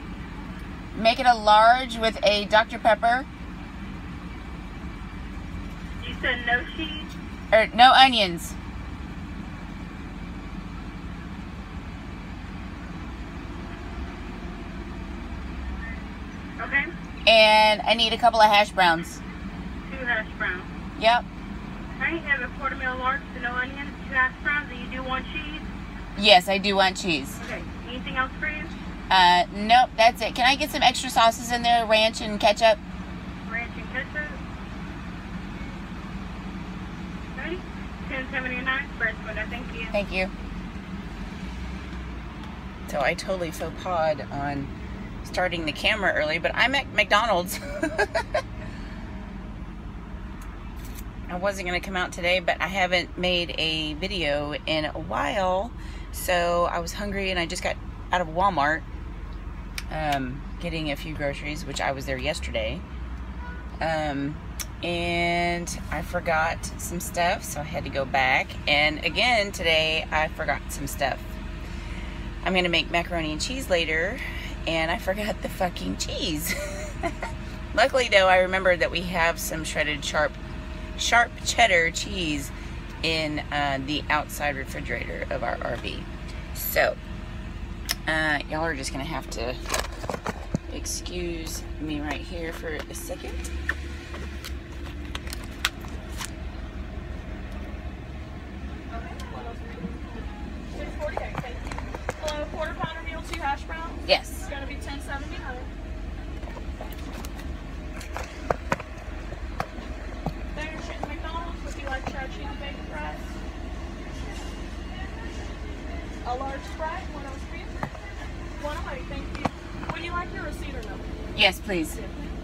Make it a large with a Dr. Pepper. You said no cheese? Or no onions. Okay. And I need a couple of hash browns. Two hash browns. Yep. I have a quarter meal large with no onions, two hash browns, and you do one cheese. Yes, I do want cheese. Okay. Anything else for you? Uh, nope, that's it. Can I get some extra sauces in there, ranch and ketchup? Ranch and ketchup. Okay. Ten seventy nine. Fresh window. Thank you. Thank you. So I totally faux pas on starting the camera early, but I'm at McDonald's. I wasn't going to come out today, but I haven't made a video in a while. So I was hungry and I just got out of Walmart um, getting a few groceries, which I was there yesterday. Um, and I forgot some stuff, so I had to go back. And again, today I forgot some stuff. I'm to make macaroni and cheese later, and I forgot the fucking cheese. Luckily, though, I remembered that we have some shredded sharp sharp cheddar cheese in uh, the outside refrigerator of our RV. So, uh, y'all are just gonna have to excuse me right here for a second. Hello, quarter pounder meal, two hash browns. Yes. It's gonna be ten seventy nine. There, chicken McDonald's. Would you like to try cheese and bacon fries? A large sprite, one ice cream. One away, thank you. Would you like your receipt or no? Yes, please.